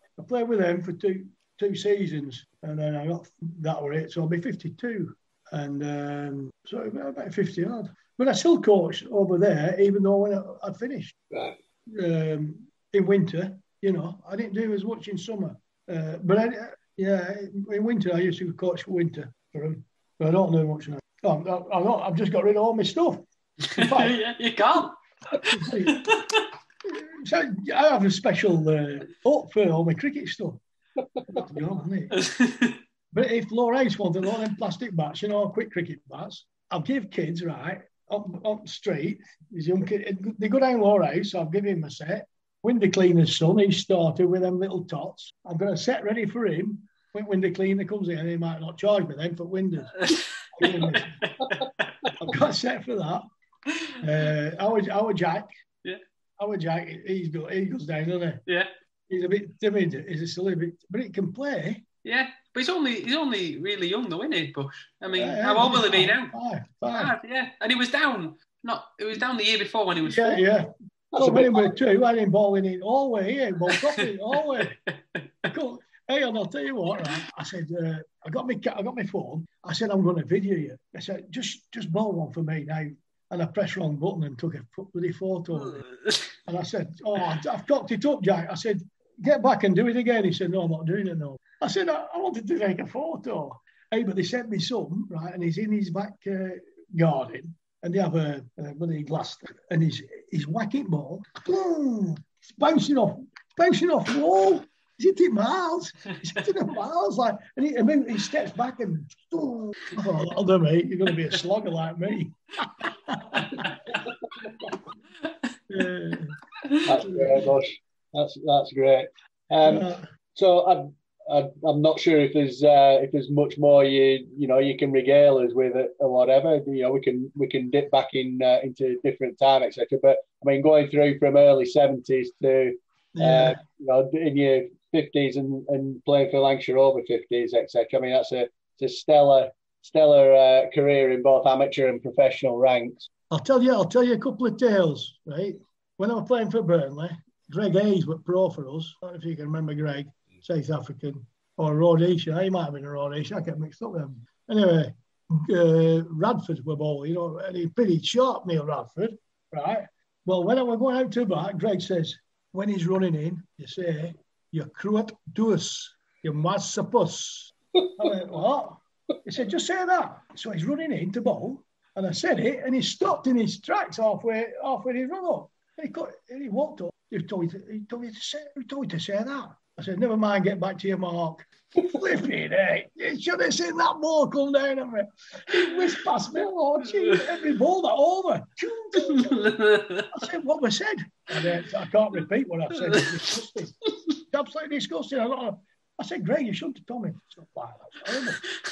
I played with them for two two seasons, and then I got that were it. So I'll be 52, and um, so about 50 odd. But I still coached over there, even though when I, I'd finished Right. um, in winter. You know, I didn't do as much in summer, uh, but I, yeah, in winter I used to coach for winter for them. but I don't know much now. I'm, I'm not, I've just got rid of all my stuff. Fact, you can't. So I have a special uh, for all my cricket stuff. Got to be on. But if Lowerhouse wanted all them plastic bats, you know, quick cricket bats, I'll give kids, right, up, up the street, these young kids, they go down Lowerhouse, so I'll give him a set. Window cleaner's son, he started with them little tots. I've got a set ready for him. When window cleaner comes in, he might not charge me then for windows. I've got a set for that. Uh, our, our Jack, Yeah. our Jack, he's got, he goes down, doesn't yeah, he? He's a bit timid, he's a silly bit, but he can play. yeah. But he's only he's only really young, though, isn't he, Bush? I mean, Yeah, how old will he be now? Five, five. Five, yeah. And he was down. Not. It was down the year before when he was Yeah, four. yeah. That's a when he was two, I him balling in all the way here, ball dropping all way. Hey, and I'll tell you what, right? I said, uh, I got my I got my phone. I said, I'm going to video you. I said, just just ball one for me now. And I pressed wrong button and took a bloody photo. And I said, Oh, I've cocked it up, Jack. I said, Get back and do it again. He said, No, I'm not doing it no. I said, I, I wanted to take a photo. Hey, but they sent me some, right? And he's in his back uh, garden and they have a, a bloody glass and he's he's whacking ball. Boom! It's bouncing off, bouncing off wall. Hitting miles. The miles like, and he, and then he steps back and oh, I that'll do, mate. You're going to be a slugger like me. Uh, That's great, Bush. That's that's great. Um, so I'm, I'm I'm not sure if there's uh, if there's much more you you know you can regale us with it or whatever. You know we can we can dip back in uh, into different time etc. But I mean going through from early seventies to yeah. uh, you know in your fifties and, and playing for Lancashire over fifties etc. I mean that's a a stellar stellar uh, career in both amateur and professional ranks. I'll tell you, I'll tell you a couple of tales, right? When I was playing for Burnley, Greg Hayes was pro for us. I don't know if you can remember Greg, South African, or Rhodesian. He might have been a Rhodesian. I get mixed up with him. Anyway, uh, Radford were ball, you know, and he's pretty sharp, Neil Radford, right? Well, when I was going out to bat, Greg says, when he's running in, you say, you cruet dus, you massapus. I went, what? He said, just say that. So he's running in to bowl. And I said it, and he stopped in his tracks halfway, halfway his run up. And he, got, and he walked up. He told, me to, he, told me to say, he told me to say that. I said, never mind, get back to your mark. Flipping, eh? You should have seen that ball come down on me. He whizzed past me, oh, gee, every ball that over. I said, what was said? And, uh, I can't repeat what I've said. Absolutely disgusting. I, don't, I said, Greg, you shouldn't have told me. Stuff like that.